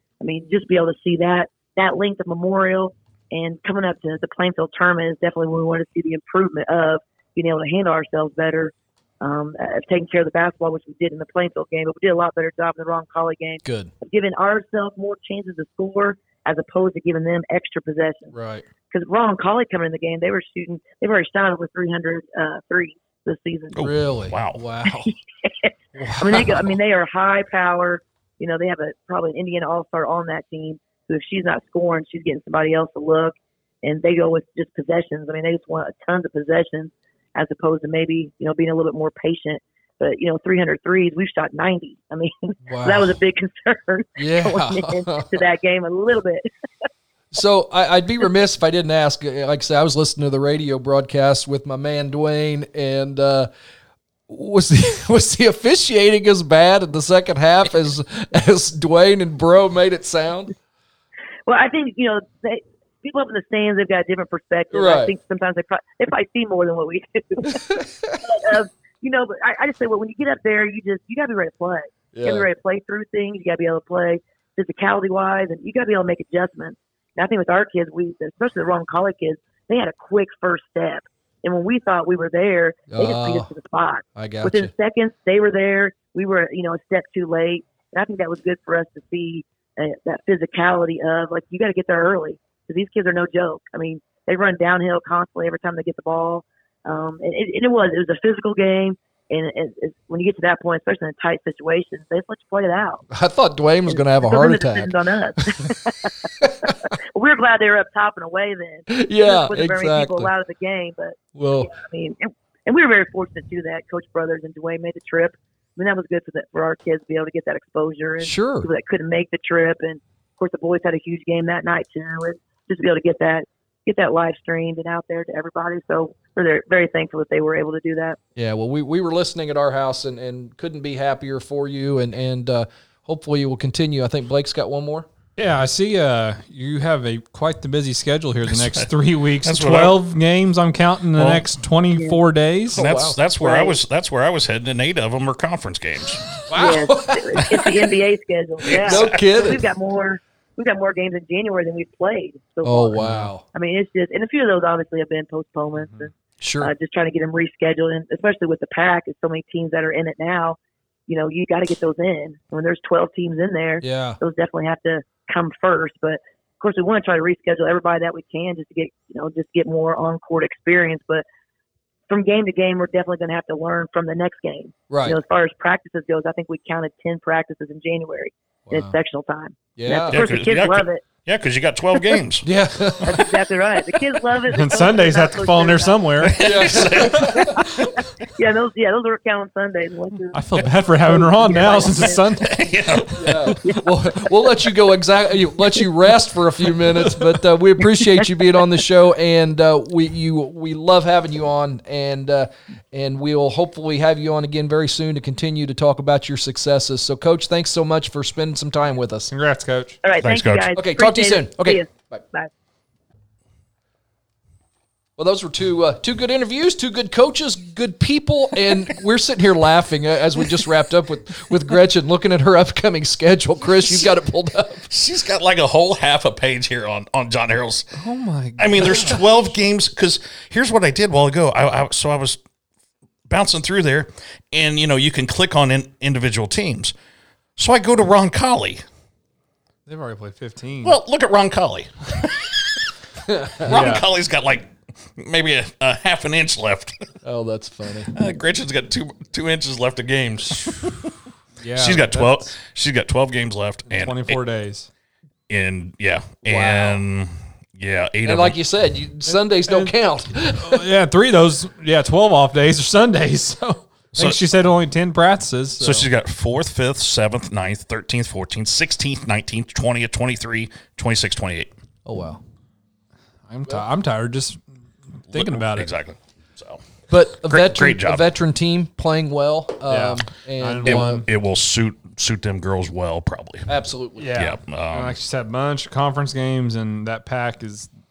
I mean, just be able to see that that length of Memorial and coming up to the Plainfield tournament is definitely what we want to see the improvement of being able to handle ourselves better, um, uh, taking care of the basketball, which we did in the Plainfield game, but we did a lot better job in the Ron Colley game Good. of giving ourselves more chances to score as opposed to giving them extra possessions. Right. Because Ron Colley coming in the game, they were shooting, they've already shot over 300 uh, threes this season. Oh, really. wow. Wow. I mean, they go, I mean, they are high power. You know, they have a probably an Indian All Star on that team. So if she's not scoring, she's getting somebody else to look. And they go with just possessions. I mean, they just want a tons of possessions as opposed to maybe you know being a little bit more patient. But you know, 300 threes, we've shot 90. I mean, wow. that was a big concern going yeah. into that game a little bit. So I, I'd be remiss if I didn't ask. uh, Like I said, I was listening to the radio broadcast with my man Dwayne, and uh, was the was the officiating as bad in the second half as as Dwayne and Bro made it sound? Well, I think you know they, people up in the stands they've got a different perspective. Right. I think sometimes they probably, they probably see more than what we do. but, um, you know, but I, I just say, well, when you get up there, you just you got to be ready to play. You got to be ready to play through things. You got to be able to play physicality wise, and you got to be able to make adjustments. And I think with our kids, we especially the wrong collar kids, they had a quick first step, and when we thought we were there, they just beat Oh. us to the spot I got within you. seconds they were there we were you know a step too late and i think that was good for us to see uh, that physicality of like you got to get there early because these kids are no joke. I mean, they run downhill constantly every time they get the ball. Um, and it, and it was it was a physical game, and it, it, when you get to that point, especially in tight situations, they just let you play it out. I thought Dwayne was going to have a Something heart that attack. depends on us. We're glad they were up top and away then. Yeah, wasn't very many people exactly. allowed at the game, but Well, I mean, and, and we were very fortunate to do that. Coach Brothers and Dwayne made the trip. I mean, that was good for the, for our kids to be able to get that exposure and sure. people that couldn't make the trip. And of course, the boys had a huge game that night too, and just to be able to get that get that live streamed and out there to everybody. So we're very- very thankful that they were able to do that. Yeah, well, we, we were listening at our house and, and couldn't be happier for you. And, and uh, hopefully you will continue. I think Blake's got one more. Yeah, I see. Uh, you have a quite the busy schedule here. The next three weeks, That's what I- twelve games. I'm counting the Well- next twenty four days. And that's wow. that's where I Right. was that's where I was heading, and eight of them are conference games. Yes, it's the NBA schedule. Yeah, No kidding. We've got more. We've got more games in January than we've played. So Oh, far. wow. Mm-hmm. I mean, it's just, and a few of those obviously have been postponements. and uh, Sure. just trying to get them rescheduled, and especially with the pack, there's so many teams that are in it now. You know, you got to get those in. When there's 12 teams in there, Yeah. those definitely have to come first. But of course, we want to try to reschedule everybody that we can just to get you know just get more on court experience. But from game to game, we're definitely going to have to learn from the next game. Right. You know, as far as practices goes, I think we counted 10 practices in January, and Wow. it's sectional time. And that's- Yeah. of course, the Yeah, kids 'cause- love it. Yeah, because you got twelve games. Yeah. That's exactly right. The kids love it. The and coaches are Sundays not have to so fall in sure there about it. somewhere. yeah. Yeah, those yeah those are counting Sundays. Once you're- I feel bad for having her on now since it's Sunday. yeah. Yeah. Well, we'll let you go exactly. Let you rest for a few minutes, but uh, we appreciate you being on the show, and uh, we you we love having you on, and uh, and we'll hopefully have you on again very soon to continue to talk about your successes. So, Coach, thanks so much for spending some time with us. Congrats, coach. All right, Thanks, thank you Coach. guys. Okay, talk to you Appreciate soon. it. See Okay, ya. bye. Bye. Well, those were two uh, two good interviews, two good coaches, good people, and we're sitting here laughing uh, as we just wrapped up with with Gretchen looking at her upcoming schedule. Chris, you've got it pulled up. She's got like a whole half a page here on on John Harrell's. Oh my god. I mean, there's 12 games because here's what I did while ago. I, I so I was bouncing through there, and you know you can click on in, individual teams. So I go to Ron Colley. They've already played fifteen. Well, look at Ron Colley. Ron Yeah. Colley's got like maybe a, a half an inch left. Oh, that's funny. Uh, Gretchen's got two two inches left of games. yeah, she's got that's 12. She's got 12 games left, and Twenty four days. And yeah, and yeah, eight And of like them. you said, you, Sundays don't count. yeah, three of those. Yeah, twelve off days are Sundays. So, So- I think she said only ten practices. So she's got fourth, fifth, seventh, ninth, thirteenth, fourteenth, sixteenth, nineteenth, twentieth, twenty-three, twenty-six, twenty-eight. Oh wow. I'm ti I'm tired just thinking about it. Exactly. So But a Great- veteran, great job. a veteran team playing well, um, Yeah. and I it, uh, it will suit suit them girls well, probably. absolutely. Yeah. Yeah, And um, like she said, bunch of conference games, and that pack is,